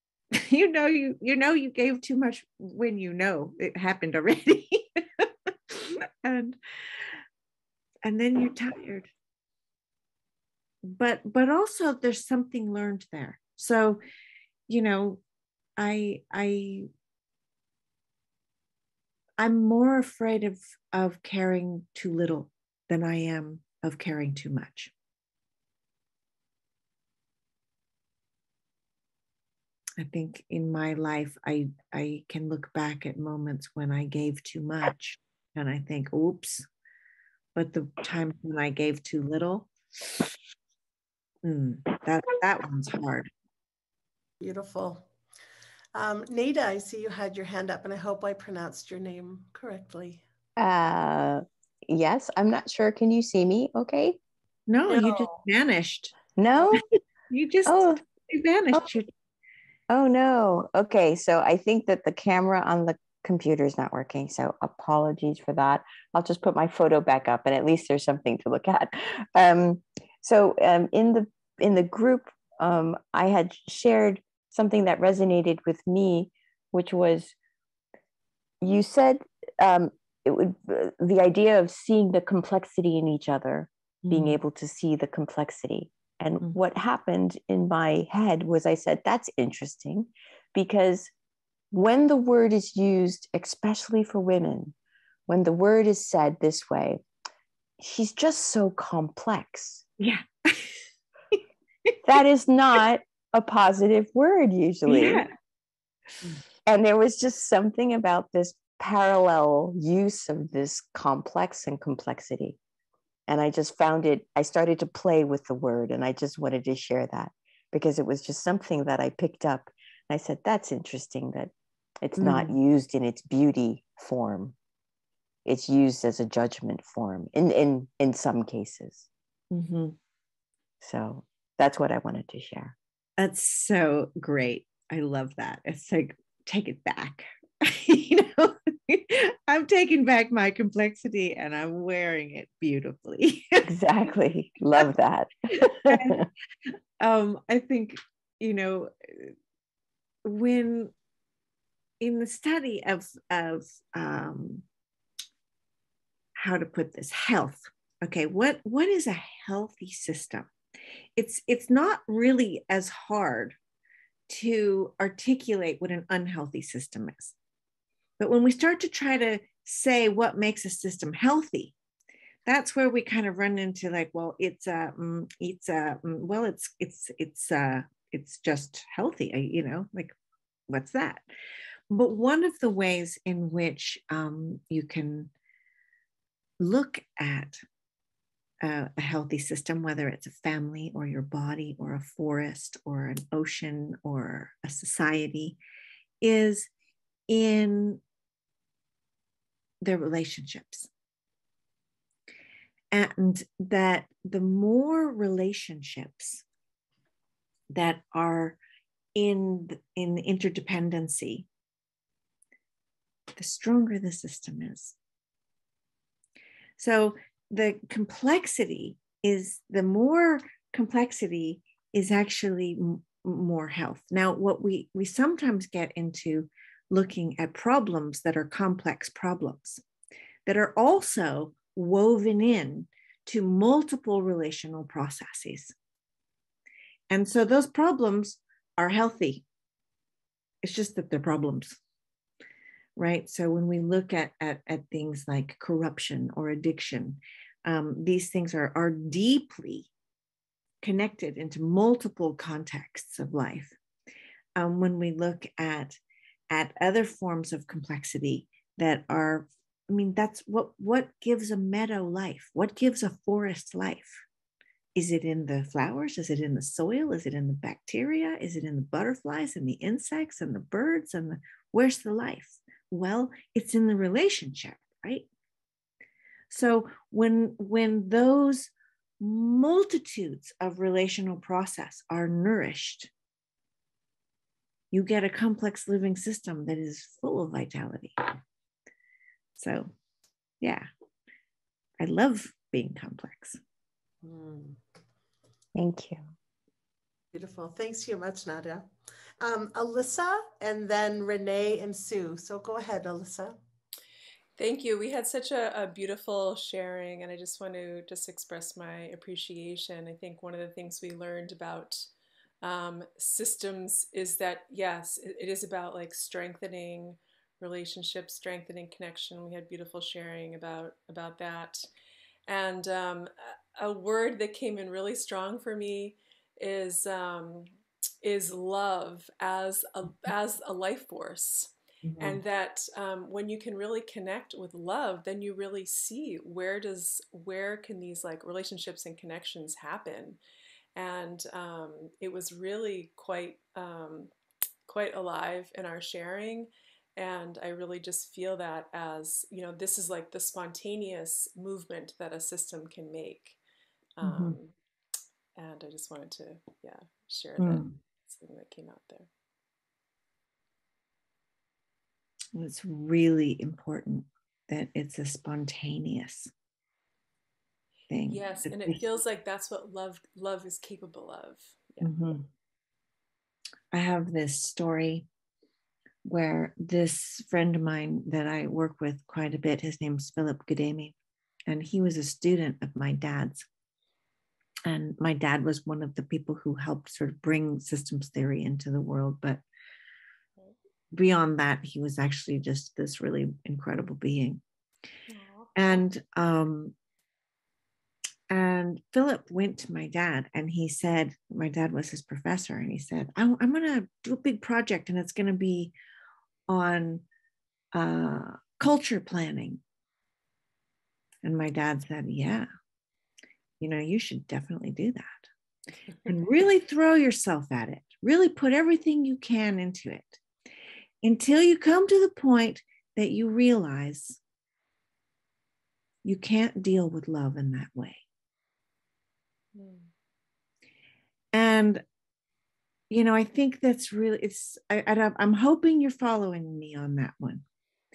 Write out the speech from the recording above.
you know, you, you know, you gave too much when you know it happened already. and, and then you're tired. But, but also there's something learned there. So, you know, I, I, I'm more afraid of, of caring too little than I am of caring too much. I think in my life, I, I can look back at moments when I gave too much and I think, oops. But the times when I gave too little, mm, that, that one's hard. Beautiful. Um, Nada, I see you had your hand up, and I hope I pronounced your name correctly. Uh, yes, I'm not sure. Can you see me okay? No, no. you just vanished. No? you just oh. vanished. Oh. oh no. Okay, so I think that the camera on the computer is not working. So apologies for that. I'll just put my photo back up and at least there's something to look at. Um, so um, in the in the group, um, I had shared something that resonated with me, which was you said um, it would the idea of seeing the complexity in each other mm. being able to see the complexity and mm. what happened in my head was i said that's interesting because when the word is used especially for women when the word is said this way she's just so complex yeah that is not a positive word usually yeah. and there was just something about this parallel use of this complex and complexity. And I just found it, I started to play with the word and I just wanted to share that because it was just something that I picked up. And I said, that's interesting that it's mm. not used in its beauty form. It's used as a judgment form in in in some cases. Mm-hmm. So that's what I wanted to share. That's so great. I love that. It's like take it back. you know, I'm taking back my complexity and I'm wearing it beautifully. exactly. Love that. and, um, I think, you know, when in the study of, of um, how to put this health, okay, what, what is a healthy system? It's, it's not really as hard to articulate what an unhealthy system is. But when we start to try to say what makes a system healthy, that's where we kind of run into like, well, it's a, um, it's a, um, well, it's it's it's uh, it's just healthy, you know, like what's that? But one of the ways in which um, you can look at a, a healthy system, whether it's a family or your body or a forest or an ocean or a society, is in their relationships. And that the more relationships that are in, in interdependency, the stronger the system is. So the complexity is the more complexity is actually m- more health. Now, what we we sometimes get into looking at problems that are complex problems that are also woven in to multiple relational processes. And so those problems are healthy. It's just that they're problems, right? So when we look at, at, at things like corruption or addiction, um, these things are, are deeply connected into multiple contexts of life. Um, when we look at at other forms of complexity that are i mean that's what what gives a meadow life what gives a forest life is it in the flowers is it in the soil is it in the bacteria is it in the butterflies and the insects and the birds and the Where's the life? Well, it's in the relationship, right? So when when those multitudes of relational process are nourished, you get a complex living system that is full of vitality. So, yeah, I love being complex. Mm. Thank you. Beautiful. Thanks so much, Nadia. Um, Alyssa and then Renee and Sue. So go ahead, Alyssa. Thank you. We had such a, a, beautiful sharing, and I just want to just express my appreciation. I think one of the things we learned about um, systems is that yes, it, it is about like strengthening relationships, strengthening connection. We had beautiful sharing about about that, and um, a word that came in really strong for me is um, is love as a as a life force. Mm-hmm. And that um, when you can really connect with love, then you really see where does where can these like relationships and connections happen, and um, it was really quite um, quite alive in our sharing and i really just feel that as you know this is like the spontaneous movement that a system can make mm-hmm. And i just wanted to yeah share mm. that something that came out there it's really important that it's a spontaneous thing yes and it feels like that's what love love is capable of yeah. mm-hmm. i have this story where this friend of mine that I work with quite a bit, his name's Philip Guddemi, and he was a student of my dad's. And my dad was one of the people who helped sort of bring systems theory into the world. But beyond that, he was actually just this really incredible being. And um, and Philip went to my dad and he said, my dad was his professor, and he said, I'm, I'm going to do a big project and it's going to be on uh, culture planning. And my dad said, Yeah, you know, you should definitely do that. and really throw yourself at it, really put everything you can into it until you come to the point that you realize you can't deal with love in that way. Mm. And you know, I think that's really it's. I, I'm hoping you're following me on that one